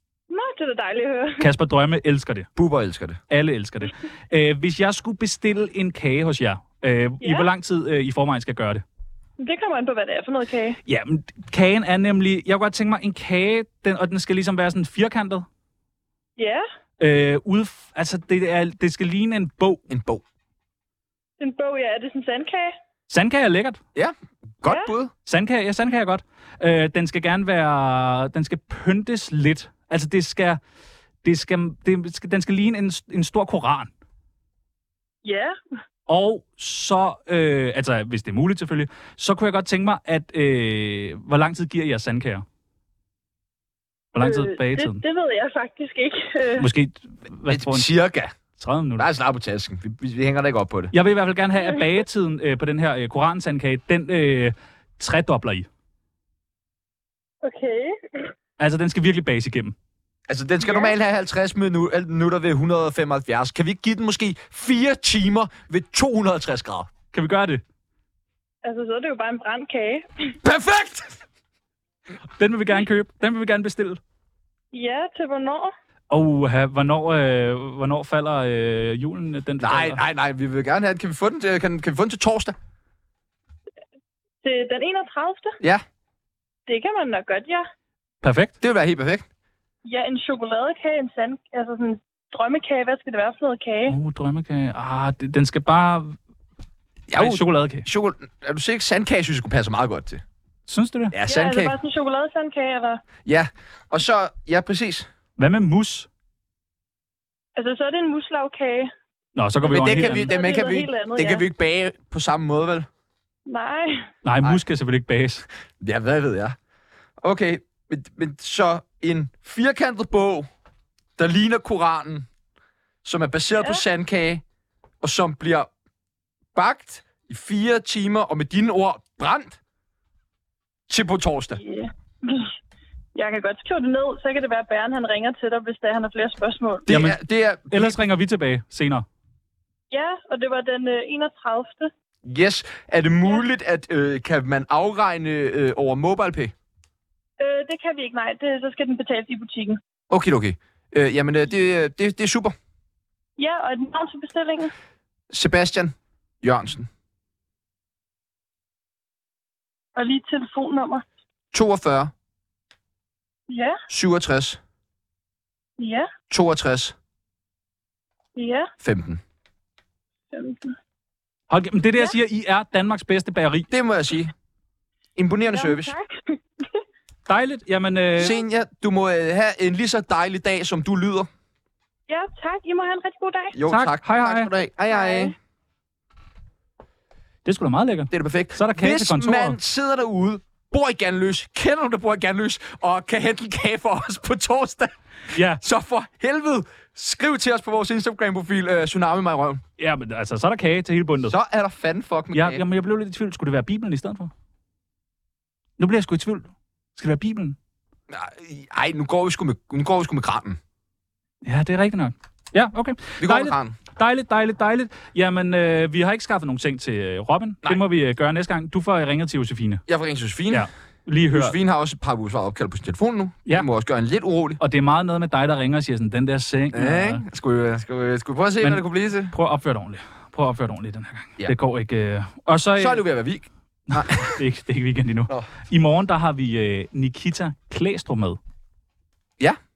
Nå, det er da dejligt at høre. Kasper Drømme elsker det. Bubber elsker det. Alle elsker det. Øh, hvis jeg skulle bestille en kage hos jer, øh, i Ja. hvor lang tid øh, i forvejen skal jeg gøre det? Det kommer an på, hvad det er for noget kage. Ja, men kagen er nemlig... Jeg kunne godt tænke mig en kage, den, og den skal ligesom være sådan firkantet. Ja, Øh, ude, f- altså, det, er, det skal ligne en bog. En bog. en bog, ja. Er det sådan en sandkage? Sandkage er lækkert. Ja, godt Ja. bud. Sandkage, ja, sandkage er godt. Øh, den skal gerne være... Den skal pyntes lidt. Altså, det skal... Det skal, det skal, den skal ligne en, en stor koran. Ja. Og så, øh, altså hvis det er muligt selvfølgelig, så kunne jeg godt tænke mig, at øh, hvor lang tid giver jeg sandkager? Hvor lang tid bag i Øh, det, tiden? det ved jeg faktisk ikke. Øh, Måske hvad tror du, Cirka. 30 Der minutter. er snart altså på tasken. Vi, vi, vi hænger da ikke op på det. Jeg vil i hvert fald gerne have, at bagetiden øh, på den her øh, koransandkage, den øh, tredobler I. Okay. Altså den skal virkelig bages igennem. Altså, den skal normalt have 50 minu- øh, minutter ved 175. Kan vi ikke give den måske 4 timer ved 260 grader? Kan vi gøre det? Altså, så er det jo bare en brændt kage. Perfekt! Den vil vi gerne købe. Den vil vi gerne bestille. Ja, til hvornår? Og hvornår, øh, hvornår falder øh, julen? øh, Den Nej, falder? nej, nej. Vi vil gerne have den. Kan vi få den til, kan, kan vi få den til torsdag? Til den 31. Ja, Det kan man nok godt, ja. Perfekt. det vil være helt perfekt. Ja, en chokoladekage, en sand... Altså sådan en drømmekage, hvad skal det være for noget kage? Uh, drømmekage. Ah, det, den skal bare... Ja, jo, chokoladekage. Chokol- er du sikker, sandkage synes jeg kunne passe meget godt til? Synes du det? Ja, Ja, er det sandkage. bare sådan en chokoladesandkage, eller? Ja, og så... Ja, præcis. Hvad med mus? Altså, så er det en muslavkage. Nå, så går vi men over det en kan helt vi, anden- det, men Det er kan vi, noget helt andet, det kan ja. vi ikke bage på samme måde, vel? Nej. Nej, mus kan selvfølgelig ikke bages. Ja, hvad ved jeg? Okay, men, men så en firkantet bog, der ligner Koranen, som er baseret ja. på sandkage, og som bliver bagt i fire timer, og med dine ord brændt til på torsdag. Ja. Jeg kan godt skrive det ned, så kan det være, at Bæren han ringer til dig, hvis der han har flere spørgsmål. Det Jamen, er, det er... Ellers ringer vi tilbage senere. Ja, og det var den øh, 31. Yes, er det muligt, at øh, kan man afregne øh, over MobilePay? Øh, det kan vi ikke, nej. Det, så skal den betales i butikken. Okay, okay. Øh, jamen, øh, det, øh, det, det er super. Ja, og et navn til bestillingen? Sebastian Jørgensen. Og lige telefonnummer? 42, Ja, 67, ja, 62, ja. 15. Øhm, Hold, kæ- men det er det, jeg siger. I er Danmarks bedste bageri. Det må jeg sige. Imponerende Jamen, service. Tak. Dejligt. Jamen, øh, Senja, du må øh, have en lige så dejlig dag, som du lyder. Ja, tak. I må have en rigtig god dag. Jo, tak. tak. Hej, hej. Tak skal du have. Hej, hej. Det er sgu da meget lækkert. Det er da perfekt. Så er der kage til Hvis kontoret. man sidder derude, bor i Ganløs, kender du, der bor i Ganløs, og kan hente en kage for os på torsdag, ja. så for helvede, skriv til os på vores Instagram-profil, øh, Tsunami mig i røven. Ja, men altså, så er der kage til hele bundet. Så er der fanden fuck med Ja, kage. jamen, jeg blev lidt i tvivl. Skulle det være Bibelen i stedet for? Nu bliver jeg sgu i tvivl. Skal det være Bibelen? Ej, nu går vi sgu med, nu går vi sgu med kranen. Ja, det er rigtigt nok. Ja, okay. Vi går med dejligt, kranen. dejligt, dejligt, dejligt. Jamen, øh, vi har ikke skaffet nogen ting til øh, Robin. Nej. Det må vi øh, gøre næste gang. Du får øh, ringet til Josefine. Jeg får ringet til Josefine. Ja. Lige hør. Josefine har også et par uger opkald på sin telefon nu. Ja. Det må også gøre en lidt urolig. Og det er meget noget med dig, der ringer og siger sådan, den der seng. Ja, og- ikke? Skulle, skulle, skulle vi prøve at se, Men- hvad det kunne blive til? Prøv at opføre dig ordentligt. Prøv at opføre dig ordentligt den her gang. Ja. Ja. Det går ikke. Øh. Og så, øh, Så er det jo ved at være week. Nej, det er ikke, det er ikke weekend endnu. Nå. I morgen, der har vi øh, Nikita Klæstrup med. Ja.